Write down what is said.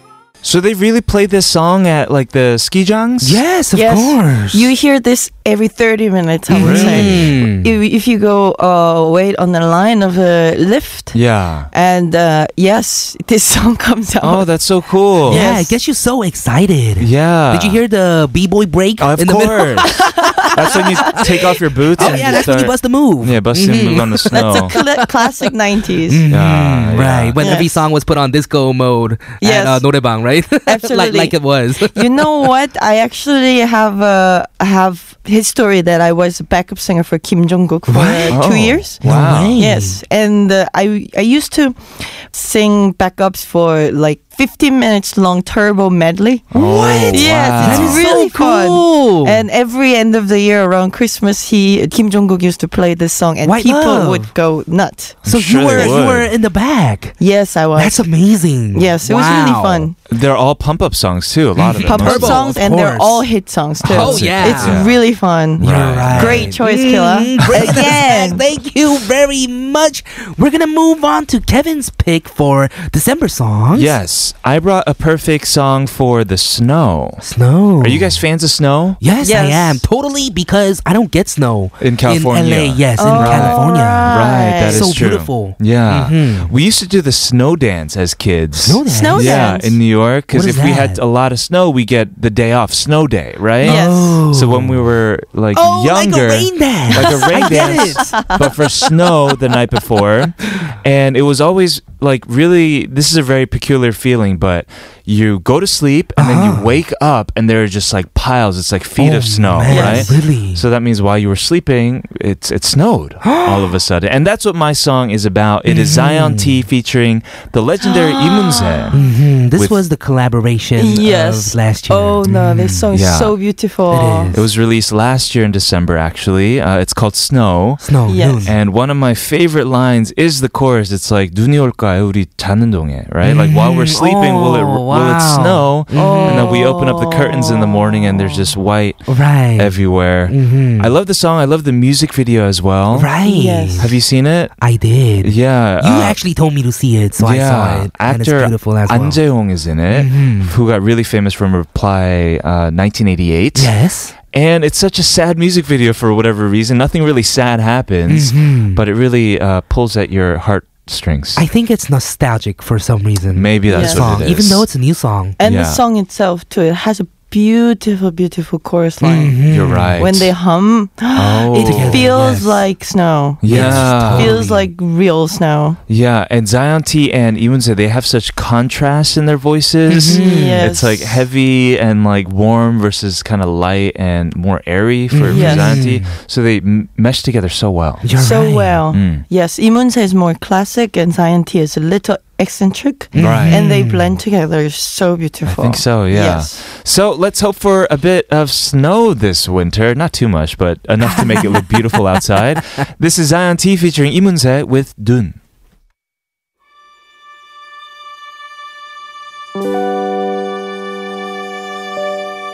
So they really played this song at like the skijangs. Yes, of yes. course. You hear this every 30 minutes, I would say. Mm. If, if you go uh, wait on the line of a lift, Yeah. and uh, yes, this song comes out. Oh, that's so cool. Yeah, Yes. it gets you so excited. Yeah. Did you hear the b-boy break Oh, of in the course. middle? that's when you take off your boots. Oh and yeah, that's start, when you bust Mm-hmm. the move. Yeah, busting move on the That's snow. a cla- classic 90s. Mm. Yeah, yeah. Right, when Yeah. every song was put on disco mode at Yes. uh, Norebang, right? like, Absolutely. like it was. You know what? I actually have a have history that I was a backup singer for Kim Jong Kook for uh, Oh, two years. Wow. way. Yes, and uh, I I used to sing backups for like 15 minutes long turbo medley. Oh. What? Yes, Oh, Wow. it's really so cool. fun. And every end of the year around Christmas, he Kim Jong Kook used to play this song, and White people Love. would go nuts. so sure you were they would. you were in the back. Yes, I was. That's amazing. yes, it was really Wow. fun. They're all pump up songs too. A lot of them. Pop most up of them. songs, of and they're course. all hit songs too. Oh, yeah. it's Yeah. really fun. You're Right. right. Great choice, Killa. Mm, bringing us Again. back. Thank you very much. We're gonna move on to Kevin's pick for December songs. Yes, I brought a perfect song for the snow. Snow. Are you guys fans of snow? Yes, I Yes. am totally because I don't get snow In California. In LA, yes, in All California. Right, Oh, right. that is So true. beautiful. Yeah, Mhm. we used to do the snow dance as kids. Snow dance? Snow yeah, dance. in New York, because Oh, if What is we had that? a lot of snow, we get the day off, snow day, right? Yes. Oh. So when we were like oh, like younger, a rain dance. like a rain I get dance, but for snow the night before, and it was always like really this is a very peculiar feeling, but you go to sleep and Ah. then you wake up and there are just like piles. It's like feet of snow, Oh, man, right? Really? So that means while you were sleeping, it's it snowed all of a sudden, and that's what my song is about. It is Zion T Mm-hmm. featuring the legendary Imunse. Mhm, This with- was the collaboration Yes. of last year. Mm-hmm. Oh no, this song is Mm. Yeah. so beautiful. It It was released last year in December, actually. Uh, it's called Snow. Snow Noon. Yes. And one of my favorite lines is the chorus. It's like "눈이 올까요 우리 자는 동에," right? Like while we're Mhm. sleeping, will it Oh, will it wow. Mm-hmm. snow? And then we open up the curtains in the morning, and there's just white Right. everywhere. Mhm. I love the song. I love the music video as well. Right. Yes. Have you seen it? I did. Yeah. You uh, actually told me to see it, so I saw it. and it's Actor beautiful as well. An Mm-hmm. Jae-hong is in it, who got really famous from Reply uh, 1988. yes. And it's such a sad music video for whatever reason. Nothing really sad happens, Mm-hmm. but it really uh, pulls at your heartstrings. Mm-hmm. I think it's nostalgic for some reason. Maybe that's Yes. what song, it is. even though it's a new song. And the Yeah. song itself too, it has a beautiful, beautiful chorus line. You're Mm-hmm. Mm-hmm. right. Mm. When they hum, Oh. it Yes. feels like snow. Yeah. Yes, totally. Feels like real snow. Yeah, and Zion T and Imunse, they have such contrast in their voices. Mhm. Yes. Mm. It's like heavy and like warm versus kind of light and more airy for Mhm. Mm-hmm. Yes. Zion T. So they m- mesh together so well. You're so right. well. Mm. Yes, Imunse is more classic and Zion T is a little eccentric. Right. And they blend together so beautiful. Mm. think so, yeah. Yes. So let's hope for a bit of snow this winter. Not too much, but enough to make it look beautiful outside. This is Zion T featuring Imunse with Dun.